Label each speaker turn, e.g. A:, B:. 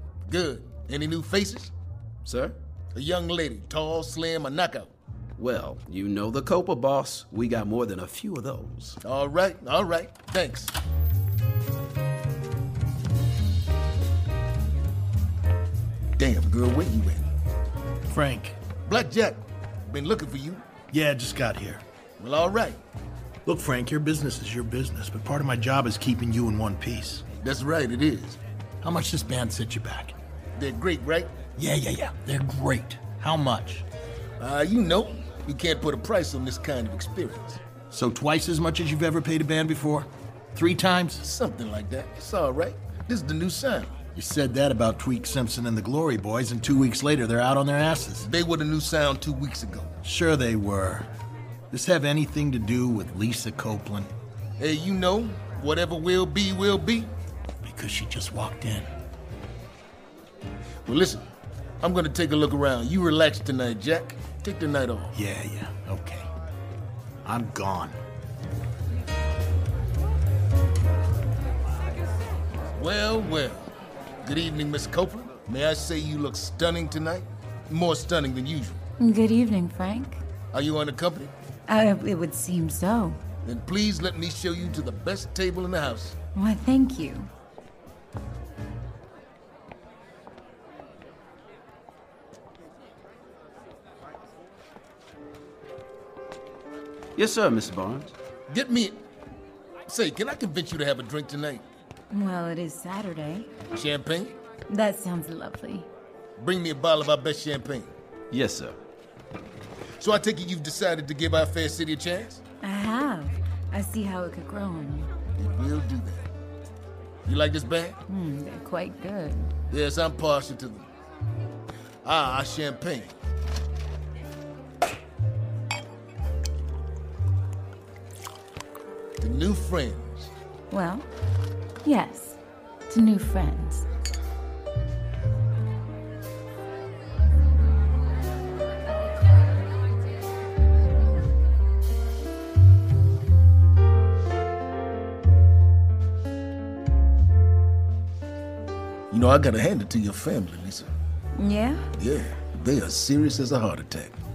A: Good. Any new faces?
B: Sir?
A: A young lady, tall, slim, a knockout.
B: Well, you know the Copa, boss. We got more than a few of those.
A: All right, all right. Thanks. Damn, girl, where you at?
C: Frank.
A: Blackjack, been looking for you.
C: Yeah, just got here.
A: Well, all right.
C: Look, Frank, your business is your business, but part of my job is keeping you in one piece.
A: That's right, it is.
C: How much this band set you back?
A: They're great, right?
C: Yeah, yeah, yeah. They're great. How much?
A: Uh, you know, you can't put a price on this kind of experience.
C: So twice as much as you've ever paid a band before? Three times?
A: Something like that. It's all right. This is the new sound.
C: You said that about Tweak Simpson and the Glory Boys, and two weeks later they're out on their asses.
A: They were the new sound two weeks ago.
C: Sure they were. This have anything to do with Lisa Copeland?
A: Hey, you know, whatever will be, will be.
C: Because she just walked in.
A: Well, listen, I'm gonna take a look around. You relax tonight, Jack. Take the night off.
C: Yeah, yeah, okay. I'm gone.
A: Well, well. Good evening, Miss Copeland. May I say you look stunning tonight? More stunning than usual.
D: Good evening, Frank.
A: Are you unaccompanied?
D: Uh, it would seem so.
A: Then please let me show you to the best table in the house.
D: Why, thank you.
B: Yes, sir, Mr. Barnes.
A: Get me. Say, can I convince you to have a drink tonight?
D: Well, it is Saturday.
A: Champagne?
D: That sounds lovely.
A: Bring me a bottle of our best champagne.
B: Yes, sir.
A: So I take it you've decided to give our fair city a chance?
D: I have. I see how it could grow on you.
A: It will do that. You like this band?
D: Hmm, they're quite good.
A: Yes, I'm partial to them. Ah, our champagne. The new friends.
D: Well, yes, to new friends.
A: You know, I gotta hand it to your family, Lisa.
D: Yeah?
A: Yeah, they are serious as a heart attack.